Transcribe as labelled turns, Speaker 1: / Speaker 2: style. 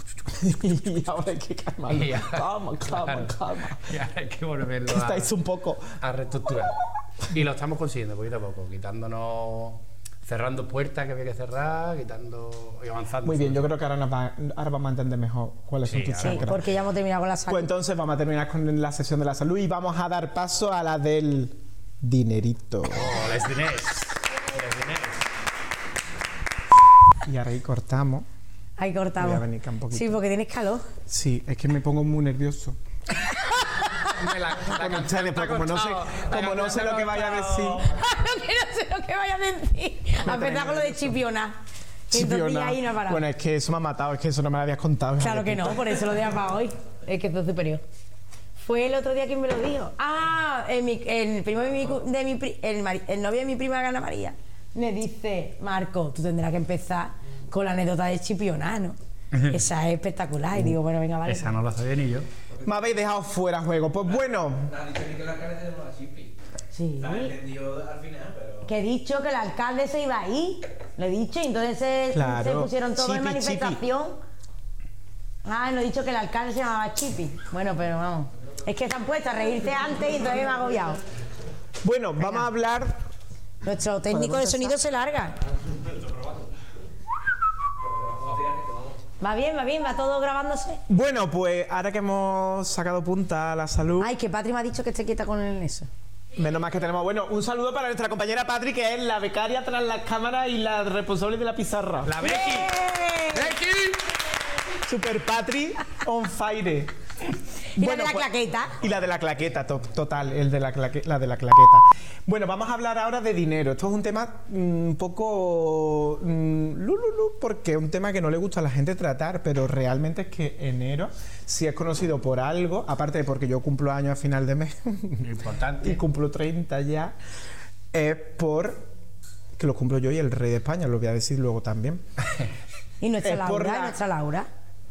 Speaker 1: y ahora hay que calmarlo.
Speaker 2: Y ahora-
Speaker 1: Calma, calma,
Speaker 2: claro.
Speaker 1: calma.
Speaker 2: Y ahora hay que volverlo a.
Speaker 1: Estáis un poco
Speaker 2: a reestructurar. Y lo estamos consiguiendo poquito a poco, quitándonos, cerrando puertas que había que cerrar, quitando y avanzando.
Speaker 1: muy bien, yo creo que ahora, nos va- ahora vamos a entender mejor cuáles
Speaker 2: Sí,
Speaker 1: son tus
Speaker 2: ahora
Speaker 3: Sí,
Speaker 1: chakras.
Speaker 3: porque ya hemos terminado con la salud.
Speaker 1: Pues entonces vamos a terminar con la sesión de la salud y vamos a dar paso a la del dinerito.
Speaker 2: Oh, les diners. Les diners.
Speaker 1: Y ahora ahí cortamos.
Speaker 3: Ahí cortamos.
Speaker 1: Voy a venir acá un poquito.
Speaker 3: Sí, porque tienes calor.
Speaker 1: Sí, es que me pongo muy nervioso.
Speaker 2: Hombre, la- la
Speaker 1: Con
Speaker 2: canción
Speaker 1: ustedes,
Speaker 2: te ha
Speaker 1: pero como no sé,
Speaker 2: costado, la
Speaker 1: como no
Speaker 2: canción
Speaker 1: sé
Speaker 2: te ha
Speaker 1: lo que vaya a decir.
Speaker 2: costado.
Speaker 3: no que no sé lo que vaya a decir. A empezar con lo de chipiona. Y entonces ya
Speaker 1: Chipiona.
Speaker 3: ahí no ha parado.
Speaker 1: Bueno, es que eso me ha matado, es que eso no me lo habías contado. hija
Speaker 3: Claro
Speaker 1: de
Speaker 3: que no,
Speaker 1: puta.
Speaker 3: por eso lo deja para hoy. Es que esto es superior. Fue el otro día quien me lo dijo. Ah, el, mi- el primo de mi, cu- de mi pri- el, mari- el novio de mi prima Ana María me dice, Marco, tú tendrás que empezar con la anécdota de Chipiona, ¿no? Esa es espectacular. Y digo, bueno, venga, vale.
Speaker 2: Esa no la sabía ni yo.
Speaker 1: Me habéis dejado fuera juego. Pues bueno,
Speaker 4: Nadie dice ni que la cara se llamaba Chippy.
Speaker 3: Sí.
Speaker 4: La entendió al final, pero.
Speaker 3: Que he dicho que el alcalde se iba ahí. Lo he dicho, y entonces se,
Speaker 1: Claro.
Speaker 3: se pusieron todos en
Speaker 1: Chipi,
Speaker 3: manifestación. Ah, no he dicho que el alcalde se llamaba Chipi. Bueno, pero vamos. Es que se han puesto a reírse antes y entonces me ha agobiado.
Speaker 1: bueno, vamos a hablar.
Speaker 3: Nuestro técnico de sonido se larga. Va bien, va bien, va todo grabándose.
Speaker 1: Bueno, pues ahora que hemos sacado punta a la salud,
Speaker 3: Ay, que Patri me ha dicho que esté quieta con el eso.
Speaker 1: menos mal que tenemos. Bueno, un saludo para nuestra compañera Patri, que es la becaria tras las cámaras y la responsable de la pizarra.
Speaker 2: La Becky. Becky.
Speaker 1: Super Patri on fire. pues,
Speaker 3: Y la de la claqueta.
Speaker 1: Y la de la claqueta, to- total, el de la, claque- la de la claqueta. Bueno, vamos a hablar ahora de dinero. Esto es un tema mm, un poco mm, lululu, porque es un tema que no le gusta a la gente tratar, pero realmente es que enero, si es conocido por algo, aparte de porque yo cumplo años a final de mes, y
Speaker 2: Importante.
Speaker 1: cumplo 30 ya, es por que lo cumplo yo y el rey de España, lo voy a decir luego también.
Speaker 3: Y nuestra
Speaker 1: Es por
Speaker 3: Laura,
Speaker 1: la-
Speaker 3: nuestra Laura.